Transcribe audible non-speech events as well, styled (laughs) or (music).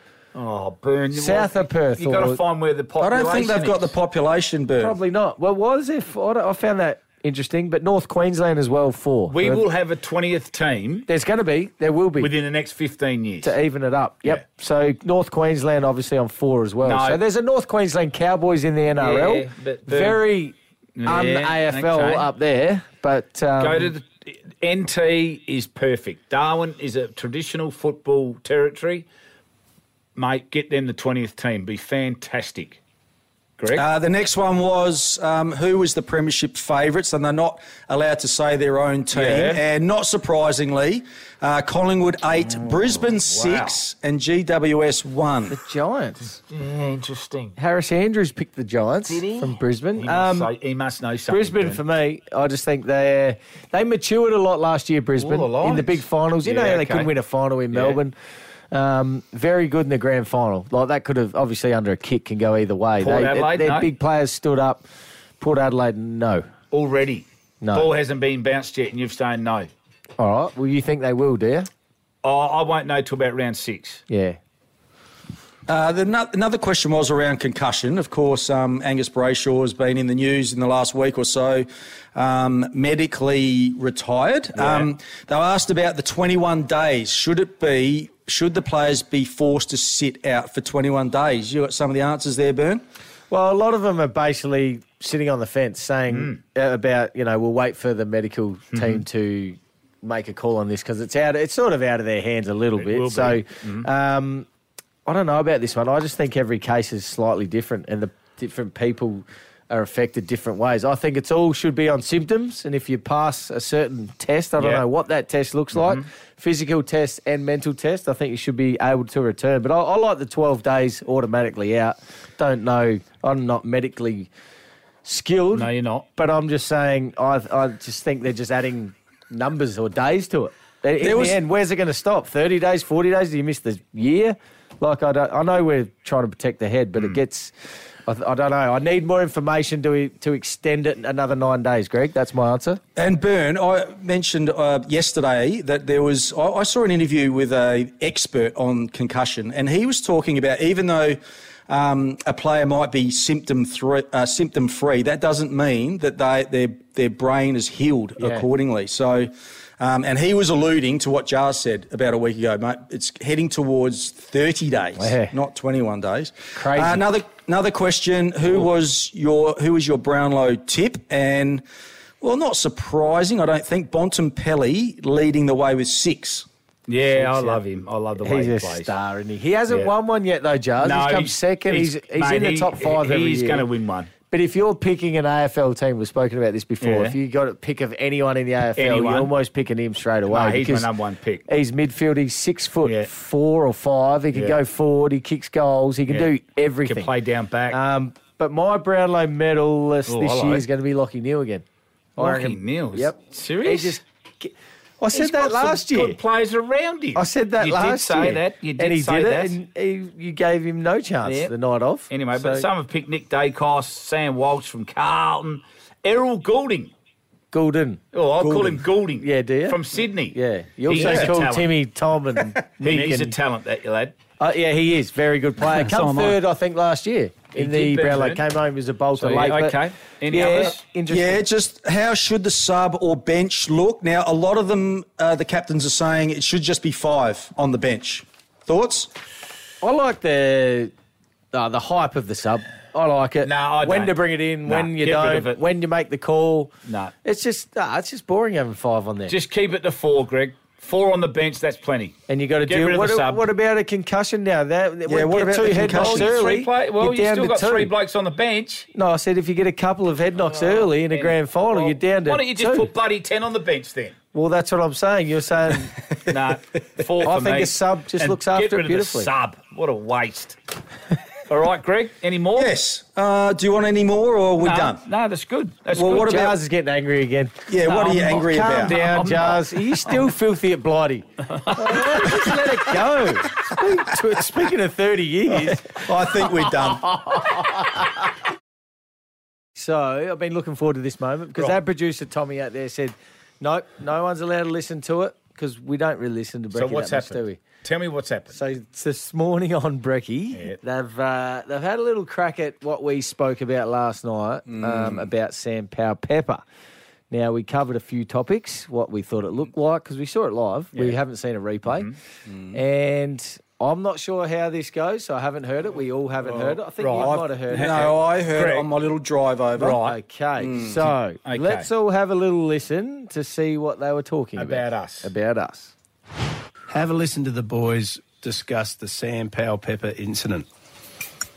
Oh, Burn. South of Perth You've got or- to find where the I population don't think they've got the is. population, Bern. Probably not. Well, what is it? For? I don't- I found that interesting. But North Queensland as well four. We Uh, will have a 20th team There's going to be. There will be. within the next 15 years. to even it up. Yep. So North Queensland obviously on four as well. No. So there's a North Queensland Cowboys in the NRL. Yeah, but the- Very um, Yeah, un AFL okay. up there. But um, Go to the NT is perfect. Darwin is a traditional football territory. Mate, get them the 20th team. Be fantastic. Greg? Uh, the next one was um, who was the premiership favourites, and they're not allowed to say their own team. Yeah. And not surprisingly, uh, Collingwood eight, Oh, Brisbane six, and GWS one. Giants. interesting. Harris Andrews picked the Giants from Brisbane. He, Um, must, say, he must know something. Brisbane Bern. for me, I just think they uh, they matured a lot last year. Brisbane All in the alliance. big finals, you know Yeah, they okay. couldn't win a final in Yeah. Melbourne. Um, very good in the grand final. Like that could have obviously under a kick can go either way. Port Adelaide, their no. big players stood up. Port Adelaide, no. Already. No. Ball hasn't been bounced yet, and you've saying no. All right. Well, you think they will, do you? Oh, I won't know till about round six. Yeah. Uh, the, no- another question was around concussion. Of course, um, Angus Brayshaw has been in the news in the last week or so, um, medically retired. Um, they were asked about the 21 days. Should it be? Should the players be forced to sit out for 21 days? You got some of the answers there, Bern. Well, a lot of them are basically sitting on the fence saying Hmm. uh, about, you know, we'll wait for the medical Mm-hmm. team to make a call on this because it's out, it's sort of out of their hands a little bit. will So, be. Mm-hmm. um, I don't know about this one. I just think every case is slightly different and the different people are affected different ways. I think it's all should be on symptoms. And if you pass a certain test, I don't Yeah. Mm-hmm. know what that test looks like physical test and mental test, I think you should be able to return. But I, I like the 12 days automatically out. Don't know. I'm not medically skilled. No, you're not. But I'm just saying, I, I just think they're just adding numbers or days to it. In There the was- end, where's it going to stop? 30 days, 40 days? Do you miss the year? Like, I, don't, I know we're trying to protect the head, but Mm. it gets. I, I don't know. I need more information to, to extend it another nine days, Greg. That's my answer. And Bern, I mentioned uh, yesterday that there was. I, I saw an interview with a expert on concussion, and he was talking about even though um, a player might be symptom thre- uh, symptom free, that doesn't mean that they their their brain is healed accordingly. So. Um, and he was alluding to what Jar said about a week ago, mate. It's heading towards 30 days, Yeah. not 21 days. Crazy. Uh, another another question: Who was your who was your Brownlow tip? And well, not surprising, I don't think. Bontempelli leading the way with six. Yeah, I love him. I love the way He's he a plays. star, isn't he? He hasn't Yeah. won one yet, though, Jars. he's come second. He's, he's, mate, in the he- top five He's every year. going to win one. But if you're picking an AFL team, we've spoken about this before. Yeah. If you got a pick of anyone in the AFL, Anyone. you're almost picking him straight away. Nah, he's my because number one pick. He's midfield. He's six foot Yeah. four or five. He can Yeah. go forward. He kicks goals. He can Yeah. do He everything. can play down back. Um, but my Brownlow medalist Oh, this hello. year is going to be Lockie Neal again. I Lachie reckon- Neal is- Yep. serious? He just. I said He's that got some last year. Good players around him. I said that you last did say year. That. You did and he say did that. it, and he, you gave him no chance Yeah. the night off. Anyway, So- but some have picked Nick Dacos, Sam Walsh from Carlton, Errol Goulding. Goulden. Oh, I'll call him Goulding. Yeah, do you? From Sydney. Yeah, you He's also a called talent. Timmy Tom (laughs) and He, Nick he's a and- talent, that lad. Uh, yeah, he is very good player. (laughs) So Come am I. third, I. think, last year in He the did better Brownlow. then. Came home as a bolter So, yeah, late. but- okay. Any yeah, others? interesting. Yeah, just how should the sub or bench look? Now, a lot of them, uh, the captains are saying it should just be five on the bench. Thoughts? I like the uh, the hype of the sub. I like it. No, I when to don't. bring it in, No, when you get rid don't, of it. when you make the call. No. it's just uh, it's just boring having five on there. Just keep it to four, Greg. Four on the bench, that's plenty. and you got to Get do rid of what, the sub. what about a concussion now? That Yeah, what about two the head knocks early? concussion? Three Oh, Three play- well, you're you've down still to got two. three blokes on the bench. No, I said if you get a couple of head knocks early in a Yeah. grand final, Well, you're down to Why don't you just two. put bloody ten on the bench then? Well, that's what I'm saying. You're (laughs) saying No, four I (laughs) for think me. a sub just And looks after get it rid beautifully. Of the sub, what a waste. All right, Greg. Any more? Yes. Uh, do you want any more, or are we No, done? No, that's good. That's Well, good. what about- Jars is getting angry again. Yeah. what No, are you I'm not- angry Calm about? down, I'm Jars. Are you (laughs) still filthy at Blighty? Just let it go. Speak- Speaking of 30 years. I think we're done. So I've been looking forward to this moment because Right. our producer Tommy out there said, "Nope, no one's allowed to listen to it because we don't really listen to Brecky So what's that much, do happened? we?" Tell me what's happened. So it's this morning on Brecky, Yeah. they've uh, they've had a little crack at what we spoke about last night um, about Sam Power Pepper. Now we covered a few topics, what we thought it looked like because we saw it live. We Yeah. haven't seen a replay, and I'm not sure how this goes. So I haven't heard it. We all haven't heard it. I think you I've- might have heard it. No, I heard Greg. on my little drive over. Okay, so Okay. let's all have a little listen to see what they were talking about. About us. About us. Have a listen to the boys discuss the Sam Powell Pepper incident.